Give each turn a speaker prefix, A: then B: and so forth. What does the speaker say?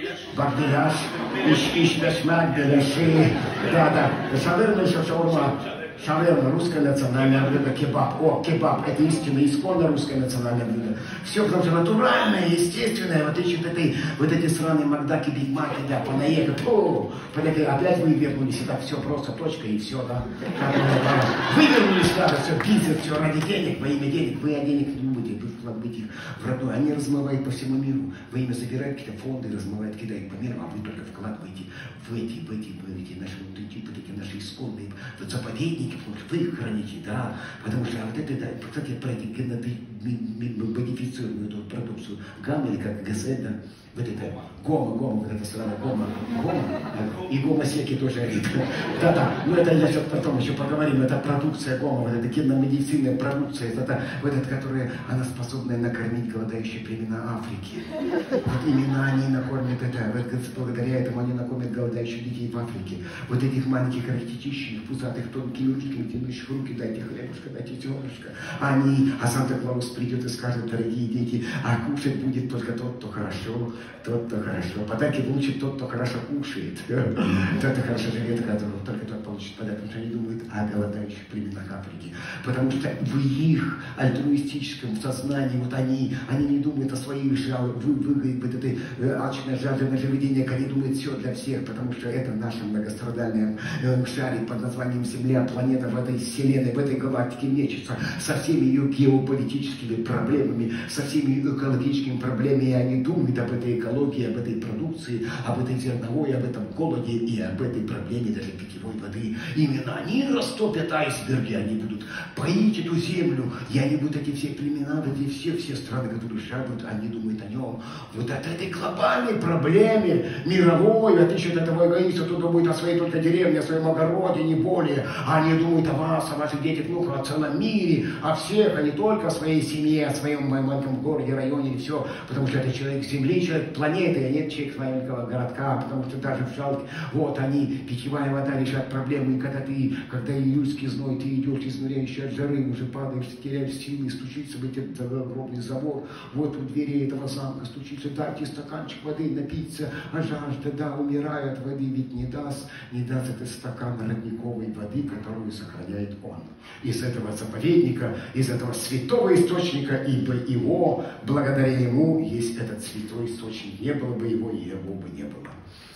A: бакбеляш, иш-иш, бешмак, беляши. Да, да, шаверма еще шаурма. Шаверма, русское национальное блюдо, кебаб. О, кебаб, это истинно, исконно русское национальное блюдо. Все, потому что натуральное, естественное, вот эти, вот эти, вот эти сраные макдаки, бигмаки, да, понаехали, фу, понаехали, опять вывернулись, и так все просто, точка, и все, да. Вывернулись, да, все, бизнес, все ради денег, во имя денег, вы о денег не вы вкладываете их в родной, они размывают по всему миру, во имя собирают какие-то фонды, размывают, кидают по миру, а вы только вкладываете в эти, в эти, в эти наши, вот эти, вот эти наши исконные вот заповедники, потому вы их храните, да, потому что вот это, да, кстати, про эти модифицированную эту продукцию, гамма или как ГС, да, вот это гома, гома, вот это сразу гома, гома, и гомосеки тоже Да-да, ну это я сейчас потом еще поговорим, это продукция гома, вот это киномедицинная продукция, это вот эта, которая, она способна накормить голодающие племена Африки. Вот именно они накормят это, благодаря этому они накормят голодающих детей в Африке. Вот этих маленьких растительщиков, пузатых, тонкими ручками, тянущих руки, дайте хлебушка, дайте зернышко. Они, а Санта-Клаус придет и скажет, дорогие дети, а кушать будет только тот, кто хорошо, тот, кто хорошо. Подарки получит тот, кто хорошо кушает. Тот, кто хорошо живет, только тот получит подарок. Потому что они думают о голодающих племенах Африки. Потому что в их альтруистическом сознании, вот они, они не думают о своих жал, вы, вы, вот этой э, алчной жажде на живедение, они думают все для всех, потому что это наша многострадальная э, шарик под названием Земля, планета в этой вселенной, в этой галактике мечется со всеми ее геополитическими проблемами, со всеми экологическими проблемами, и они думают об этой экологии, об этой продукции, об этой зерновой, об этом голоде и об этой проблеме даже питьевой воды. Именно они растопят айсберги, они будут поить эту землю, и они будут эти все племена, эти все, все страны, которые шагают, они думают о нем. Вот от этой глобальной проблеме мировой, в отличие от этого эгоиста, кто думает о своей только деревне, о своем огороде, не более, а они думают о вас, о ваших детях, внуках, о целом мире, о всех, а не только о своей семье, о своем маленьком городе, районе и все, потому что это человек Земли, человек планеты, а нет человек маленького городка, потому что даже в Шалке, вот они, питьевая вода решат проблемы, и когда ты, когда июльский зной, ты идешь изнуряющий от жары, уже падаешь, теряешь силы, стучится в этот загробный забор, вот у двери этого замка стучится, дайте стаканчик воды напиться, а жажда, да, умирая от воды, ведь не даст, не даст этот стакан родниковой воды, которую сохраняет он. Из этого заповедника, из этого святого источника, ибо его, благодаря ему, есть этот святой источник. Не было бы его, и его бы не было.